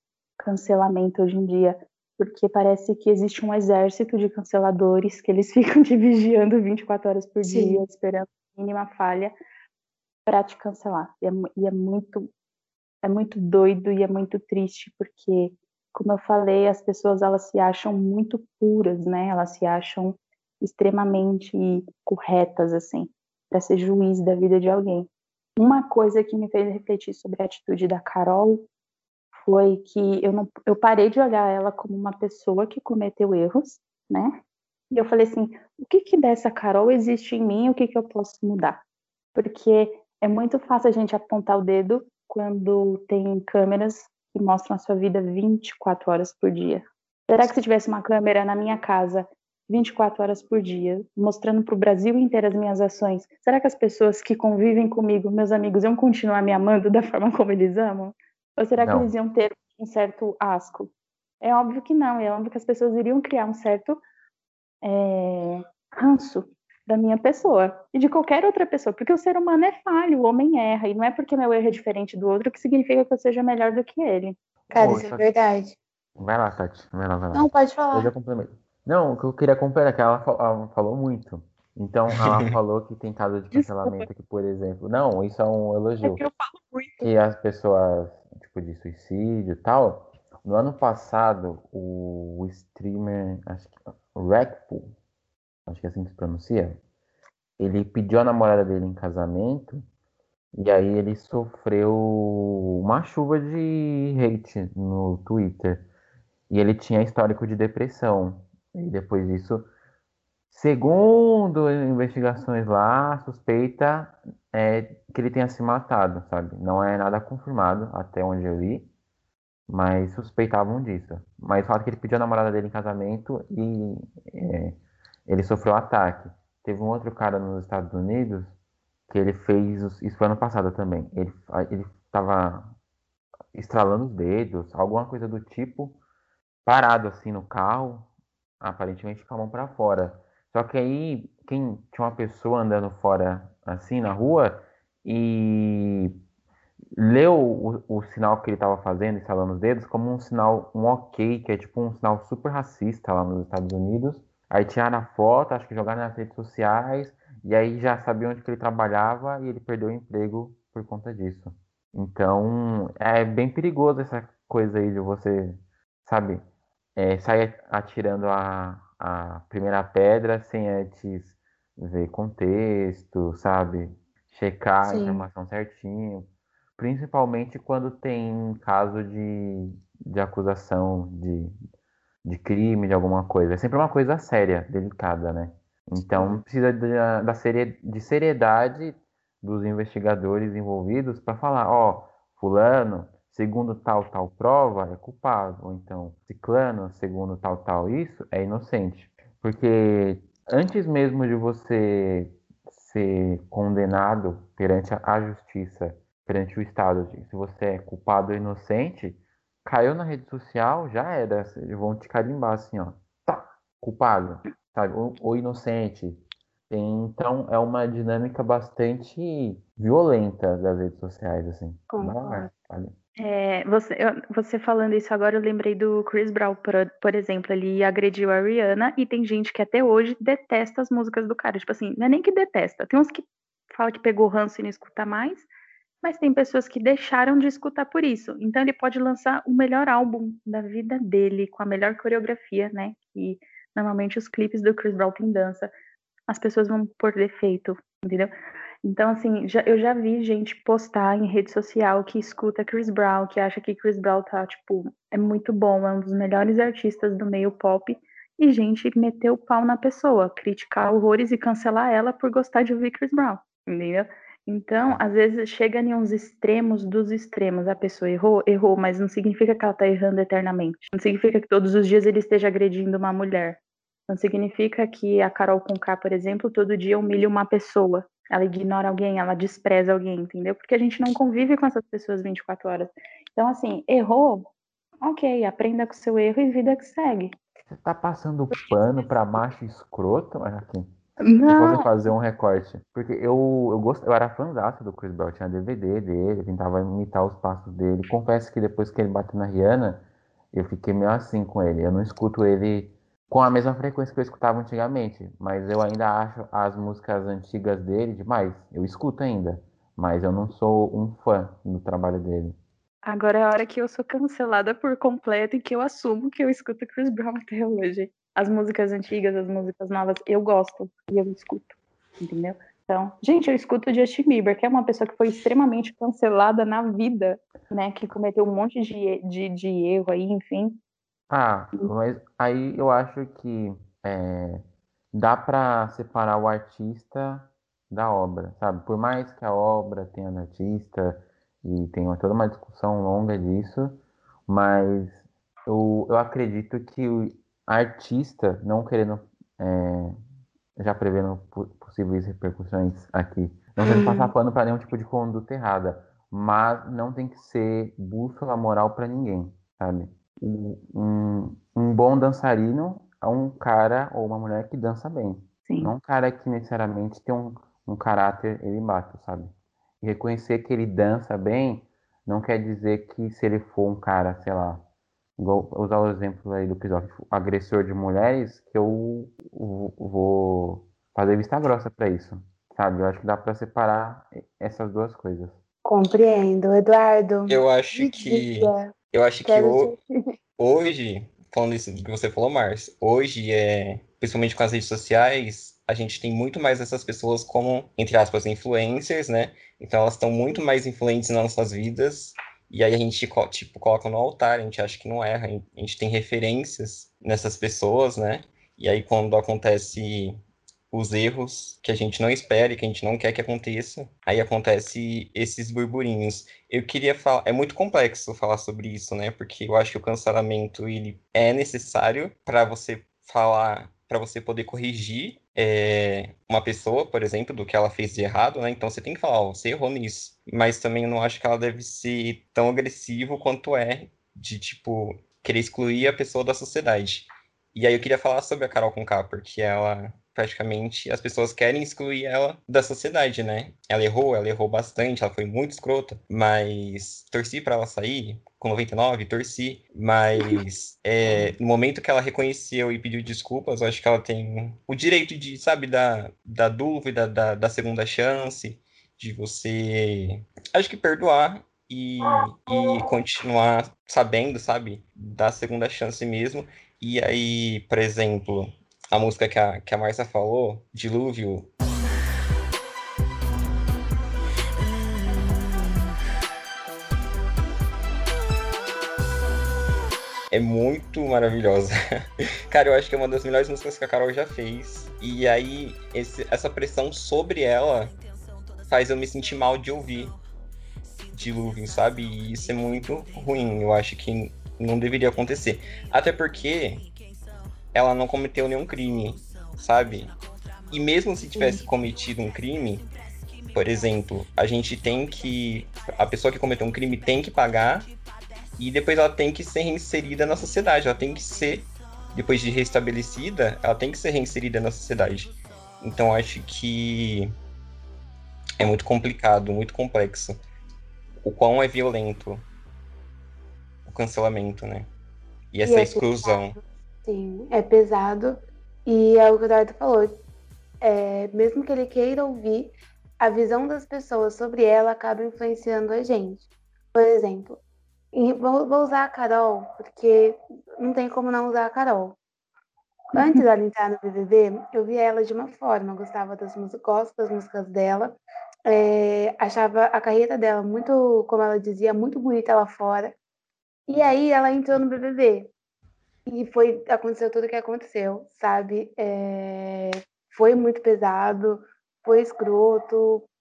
cancelamento hoje em dia porque parece que existe um exército de canceladores que eles ficam te vigiando 24 horas por Sim. dia, esperando a mínima falha para te cancelar. E é, e é, muito é muito doido e é muito triste porque como eu falei, as pessoas elas se acham muito puras, né? Elas se acham extremamente corretas assim, para ser juiz da vida de alguém. Uma coisa que me fez refletir sobre a atitude da Carol foi que eu, não, eu parei de olhar ela como uma pessoa que cometeu erros, né? E eu falei assim, o que que dessa Carol existe em mim, o que que eu posso mudar? Porque é muito fácil a gente apontar o dedo quando tem câmeras que mostram a sua vida 24 horas por dia. Será que se tivesse uma câmera na minha casa 24 horas por dia, mostrando para o Brasil inteiro as minhas ações, será que as pessoas que convivem comigo, meus amigos, iam continuar me amando da forma como eles amam? Ou será não. que eles iam ter um certo asco? É óbvio que não, é óbvio que as pessoas iriam criar um certo é, ranço da minha pessoa e de qualquer outra pessoa, porque o ser humano é falho, o homem erra, e não é porque meu erro é diferente do outro que significa que eu seja melhor do que ele. Cara, Poxa. isso é verdade. Vai lá, Tati. Vai lá, vai lá. Não, pode falar. Não, o que eu queria completar é que ela falou muito. Então, ela falou que tem caso de cancelamento aqui, por exemplo. Não, isso é um elogio. É que eu falo muito. Que as pessoas tipo de suicídio e tal. No ano passado, o streamer, acho que Rackpool, acho que é assim que se pronuncia, ele pediu a namorada dele em casamento e aí ele sofreu uma chuva de hate no Twitter. E ele tinha histórico de depressão. E depois disso, segundo investigações lá, suspeita é que ele tenha se matado, sabe? Não é nada confirmado até onde eu vi, mas suspeitavam disso. Mas o fato que ele pediu a namorada dele em casamento e é, ele sofreu ataque. Teve um outro cara nos Estados Unidos que ele fez, isso foi ano passado também. Ele ele estava estralando os dedos, alguma coisa do tipo, parado assim no carro, aparentemente com a mão para fora. Só que aí quem tinha uma pessoa andando fora assim na rua e leu o, o sinal que ele estava fazendo, instalando os dedos, como um sinal, um ok, que é tipo um sinal super racista lá nos Estados Unidos. Aí tiraram a foto, acho que jogaram nas redes sociais, e aí já sabia onde que ele trabalhava e ele perdeu o emprego por conta disso. Então, é bem perigoso essa coisa aí de você, sabe, é, sair atirando a, a primeira pedra sem antes ver contexto, sabe? Checar Sim. a informação certinho. Principalmente quando tem caso de, de acusação de, de crime, de alguma coisa. É sempre uma coisa séria, delicada, né? Então precisa de, da serie, de seriedade dos investigadores envolvidos para falar, ó, fulano, segundo tal tal prova, é culpado, ou então ciclano, segundo tal tal isso, é inocente. Porque antes mesmo de você ser condenado perante a justiça perante o Estado. Se você é culpado ou inocente, caiu na rede social, já era. Eles vão te carimbar assim, ó. Tá, culpado, sabe? Ou, ou inocente. Então é uma dinâmica bastante violenta das redes sociais, assim. Concordo. É, você, você falando isso agora, eu lembrei do Chris Brown, por, por, exemplo, ele agrediu a Rihanna e tem gente que até hoje detesta as músicas do cara. Tipo assim, não é nem que detesta, tem uns que fala que pegou ranço e não escuta mais, mas tem pessoas que deixaram de escutar por isso. Então ele pode lançar o melhor álbum da vida dele, com a melhor coreografia, né? E normalmente os clipes do Chris Brown tem dança. As pessoas vão por defeito, entendeu? Então, assim, já, eu já vi gente postar em rede social que escuta Chris Brown, que acha que Chris Brown tá, tipo, é muito bom, é um dos melhores artistas do meio pop, e gente meteu o pau na pessoa, criticar horrores e cancelar ela por gostar de ouvir Chris Brown, entendeu? Então, às vezes chega em uns extremos dos extremos. A pessoa errou, errou, mas não significa que ela está errando eternamente. Não significa que todos os dias ele esteja agredindo uma mulher. Não significa que a Carol Conká, por exemplo, todo dia humilha uma pessoa. Ela ignora alguém, ela despreza alguém, entendeu? Porque a gente não convive com essas pessoas 24 horas. Então, assim, errou, ok, aprenda com o seu erro e vida que segue. Você tá passando pano pra macho escroto, aqui. Não. Depois fazer um recorte. Porque eu, eu, gost... eu era fãzaço do Chris Brown, tinha DVD dele, tentava imitar os passos dele. Confesso que depois que ele bateu na Rihanna, eu fiquei meio assim com ele. Eu não escuto ele com a mesma frequência que eu escutava antigamente, mas eu ainda acho as músicas antigas dele demais. Eu escuto ainda, mas eu não sou um fã do trabalho dele. Agora é a hora que eu sou cancelada por completo e que eu assumo que eu escuto Chris Brown até hoje as músicas antigas, as músicas novas, eu gosto e eu escuto, entendeu? Então, gente, eu escuto Justin Bieber, que é uma pessoa que foi extremamente cancelada na vida, né? Que cometeu um monte de, de, de erro aí, enfim. Ah, mas aí eu acho que é, dá para separar o artista da obra, sabe? Por mais que a obra tenha um artista e tenha toda uma discussão longa disso, mas eu, eu acredito que artista, não querendo, é, já prevendo possíveis repercussões aqui, não querendo passar pano para nenhum tipo de conduta errada, mas não tem que ser bússola moral para ninguém, sabe? Um, um, bom dançarino é um cara ou uma mulher que dança bem, Sim. não um cara que necessariamente tem um, um caráter elimato, sabe? E reconhecer que ele dança bem não quer dizer que se ele for um cara, sei lá, Vou usar o exemplo aí do episódio agressor de mulheres, que eu vou fazer vista grossa para isso, sabe? Eu acho que dá para separar essas duas coisas. Compreendo, Eduardo. Eu acho que eu acho que o, hoje, falando isso que você falou, Mars, hoje é, principalmente com as redes sociais, a gente tem muito mais essas pessoas como, entre aspas, influencers, né? Então elas estão muito mais influentes nas nossas vidas e aí a gente, tipo, coloca no altar, a gente acha que não erra, a gente tem referências nessas pessoas, né? E aí quando acontece os erros que a gente não espera e que a gente não quer que aconteça, aí acontece esses burburinhos. Eu queria falar, é muito complexo falar sobre isso, né? Porque eu acho que o cancelamento ele é necessário para você falar, para você poder corrigir é, uma pessoa, por exemplo, do que ela fez de errado, né? Então você tem que falar, oh, você errou nisso. Mas também eu não acho que ela deve ser tão agressivo quanto é de, tipo, querer excluir a pessoa da sociedade. E aí eu queria falar sobre a Carol Conká, porque ela praticamente as pessoas querem excluir ela da sociedade, né? Ela errou, ela errou bastante, ela foi muito escrota, mas torci para ela sair com 99, torci, mas é, no momento que ela reconheceu e pediu desculpas, eu acho que ela tem o direito de, sabe, da, da dúvida, da, da segunda chance, de você, acho que perdoar e, e continuar sabendo, sabe, da segunda chance mesmo. E aí, por exemplo, a música que a, que a Marcia falou, Dilúvio. É muito maravilhosa. Cara, eu acho que é uma das melhores músicas que a Carol já fez. E aí, esse, essa pressão sobre ela faz eu me sentir mal de ouvir Dilúvio, sabe? E isso é muito ruim. Eu acho que não deveria acontecer. Até porque ela não cometeu nenhum crime, sabe? E mesmo se tivesse cometido um crime, por exemplo, a gente tem que. A pessoa que cometeu um crime tem que pagar e depois ela tem que ser reinserida na sociedade. Ela tem que ser, depois de restabelecida, ela tem que ser reinserida na sociedade. Então acho que é muito complicado, muito complexo. O quão é violento o cancelamento, né? E essa e é exclusão. Sim, é pesado. E é o que o Eduardo falou. É, mesmo que ele queira ouvir, a visão das pessoas sobre ela acaba influenciando a gente. Por exemplo, vou, vou usar a Carol, porque não tem como não usar a Carol. Antes dela entrar no BBB, eu via ela de uma forma, gostava das músicas, das músicas dela, é, achava a carreira dela muito, como ela dizia, muito bonita lá fora. E aí ela entrou no BBB. E foi, aconteceu tudo o que aconteceu, sabe? É, foi muito pesado, foi escroto,